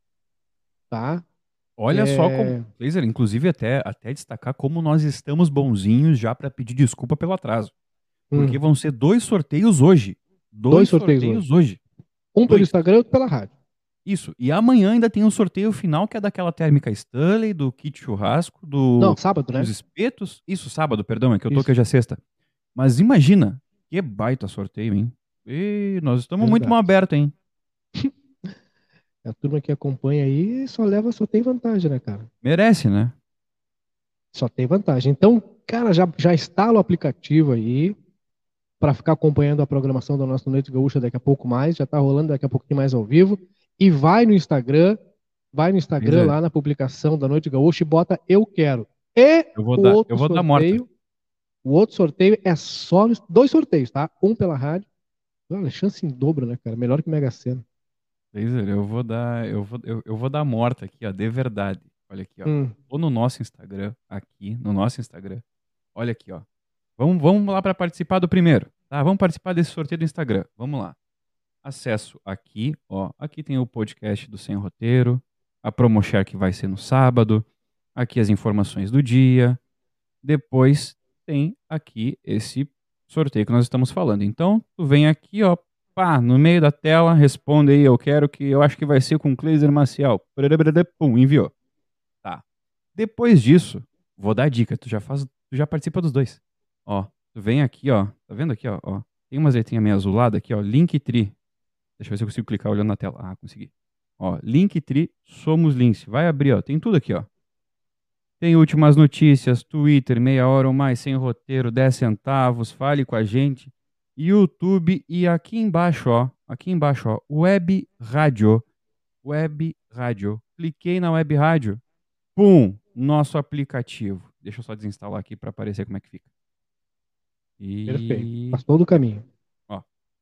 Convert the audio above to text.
tá? Olha é... só como, Laser, inclusive até, até destacar como nós estamos bonzinhos já para pedir desculpa pelo atraso. Porque hum. vão ser dois sorteios hoje. Dois, dois sorteios, sorteios hoje. hoje. Um dois. pelo Instagram e outro pela rádio. Isso. E amanhã ainda tem um sorteio final que é daquela térmica Stanley, do kit churrasco, do. Não, sábado, né? Dos espetos. Isso, sábado, perdão, é que eu tô aqui já é sexta. Mas imagina, que baita sorteio, hein? E nós estamos muito mal abertos, hein? A turma que acompanha aí só leva, só tem vantagem, né, cara? Merece, né? Só tem vantagem. Então, cara, já, já instala o aplicativo aí para ficar acompanhando a programação da nossa Noite Gaúcha daqui a pouco mais. Já tá rolando daqui a pouquinho mais ao vivo e vai no Instagram, vai no Instagram lá na publicação da Noite Gaúcha e bota eu quero. E eu vou, dar, eu vou sorteio, dar morte. O outro sorteio é só dois sorteios, tá? Um pela rádio. Olha, chance em dobro, né, cara? Melhor que Mega Sena. Laser, eu vou dar, eu vou, eu, eu vou dar morta aqui, ó, de verdade. Olha aqui, ó. Hum. Ou no nosso Instagram, aqui, no nosso Instagram. Olha aqui, ó. Vamos, vamos lá para participar do primeiro. Tá, vamos participar desse sorteio do Instagram. Vamos lá acesso aqui, ó. Aqui tem o podcast do Sem Roteiro, a Promoshare que vai ser no sábado, aqui as informações do dia. Depois tem aqui esse sorteio que nós estamos falando. Então, tu vem aqui, ó, pá, no meio da tela, responde aí, eu quero que eu acho que vai ser com Cleiser Maciel. Pum, enviou. Tá. Depois disso, vou dar dica, tu já faz, tu já participa dos dois. Ó, tu vem aqui, ó, tá vendo aqui, ó, ó. Tem umas letrinhas meio azuladas aqui, ó, Linktree. Deixa eu ver se eu consigo clicar olhando na tela. Ah, consegui. Ó, Linktree Somos Lince. Vai abrir, ó. Tem tudo aqui, ó. Tem últimas notícias, Twitter, meia hora ou mais, sem roteiro, 10 centavos, fale com a gente. YouTube e aqui embaixo, ó. Aqui embaixo, ó. Web Rádio. Web Rádio. Cliquei na Web Rádio. Pum! Nosso aplicativo. Deixa eu só desinstalar aqui para aparecer como é que fica. E... Perfeito. Passou do caminho. Ó.